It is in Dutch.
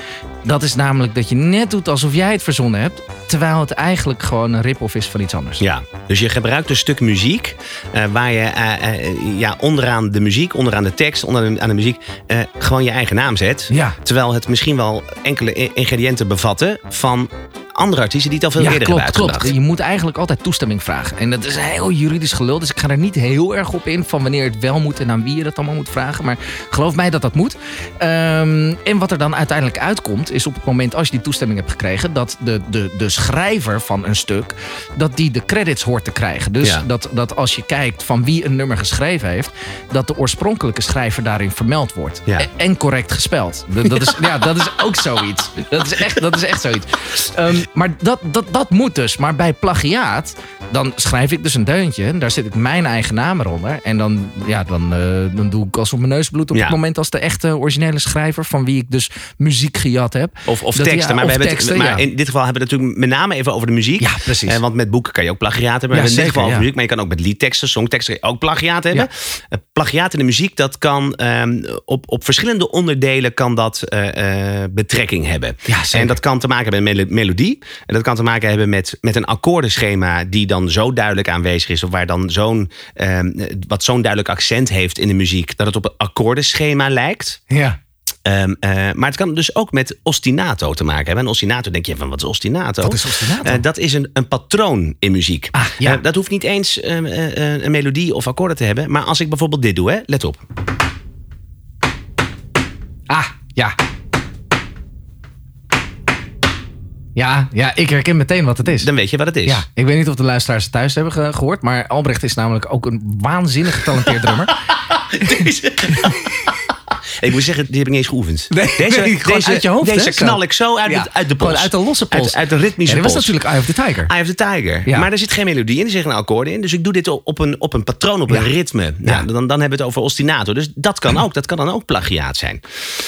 Dat is namelijk dat je net doet alsof jij het verzonnen hebt, terwijl het eigenlijk gewoon een rip-off is van iets anders. Ja, dus je gebruikt een stuk muziek eh, waar je eh, eh, ja, onderaan de muziek, onderaan de tekst, onderaan de, aan de muziek gewoon je eigen naam zet. Ja. Terwijl het misschien wel enkele ingrediënten bevatten van andere artiesten die het al veel Ja, eerder klopt, hebben klopt. Je moet eigenlijk altijd toestemming vragen. En dat is heel juridisch gelul, dus ik ga er niet heel erg op in van wanneer het wel moet en aan wie je dat allemaal moet vragen. Maar geloof mij dat dat moet. Ehm, en wat er dan uiteindelijk uitkomt, is op het moment als je die toestemming hebt gekregen, dat de, de, de schrijver van een stuk, dat die de credits hoort te krijgen. Dus Ja. dat, dat als je kijkt van wie een nummer geschreven heeft, dat de oorspronkelijke schrijver daarin vermeld wordt. Ja. En, correct gespeld. Dat, dat, is, ja, dat is ook zoiets. Dat is echt, dat is echt zoiets. Ehm, maar dat, dat, dat moet dus. Maar bij plagiaat, dan schrijf ik dus een deuntje. En daar zet ik mijn eigen naam eronder. En dan, ja, dan, eh, dan doe ik alsof mijn neus bloedt op Ja. het moment als de echte originele schrijver. Van wie ik dus muziek gejat heb. Of, of Dat- teksten. ja, maar of we hebben het- teksten, maar ja. in dit geval hebben we het natuurlijk met name even over de muziek. Ja, precies. Eh, want met boeken kan je ook plagiaat hebben. In dit geval over muziek. Maar je kan ook met liedteksten, songteksten ook plagiaat hebben. Eh, plagiaat in de muziek, dat kan ehm, op, op verschillende onderdelen kan dat betrekking hebben. En dat kan te maken hebben met melo- melodie. En dat kan te maken hebben met, met een akkoordenschema die dan zo duidelijk aanwezig is. Of waar dan zo'n, ehm, wat zo'n duidelijk accent heeft in de muziek. Dat het op een akkoordenschema lijkt. Ja. Ehm, eh, maar het kan dus ook met ostinato te maken hebben. En ostinato denk je van, wat is ostinato? Wat is ostinato? Eh, dat is een, een patroon in muziek. Ah, ja. Eh, dat hoeft niet eens ehm, eh, eh, een melodie of akkoorden te hebben. Maar als ik bijvoorbeeld dit doe, hè, let op. Ah, ja. Ja, ja, ik herken meteen wat het is. Dan weet je wat het is. Ja, ik weet niet of de luisteraars het thuis hebben ge- gehoord, maar Albrecht is namelijk ook een waanzinnig getalenteerd drummer. Deze- ik moet zeggen, die heb ik niet eens geoefend. Nee, deze nee, deze, uit je hoofd, deze hè, zo. knal ik zo uit, Ja, het- uit de pols. uit de losse pols. Uit, uit de ritmische Ja, dit was natuurlijk Eye of the Tiger. Eye of the Tiger. Ja. Maar er zit geen melodie in, er zitten geen akkoorden in. Dus ik doe dit op een, op een patroon, op een ritme. Nou, dan, dan hebben we het over ostinato. Dus dat kan ook. Dat kan dan ook plagiaat zijn.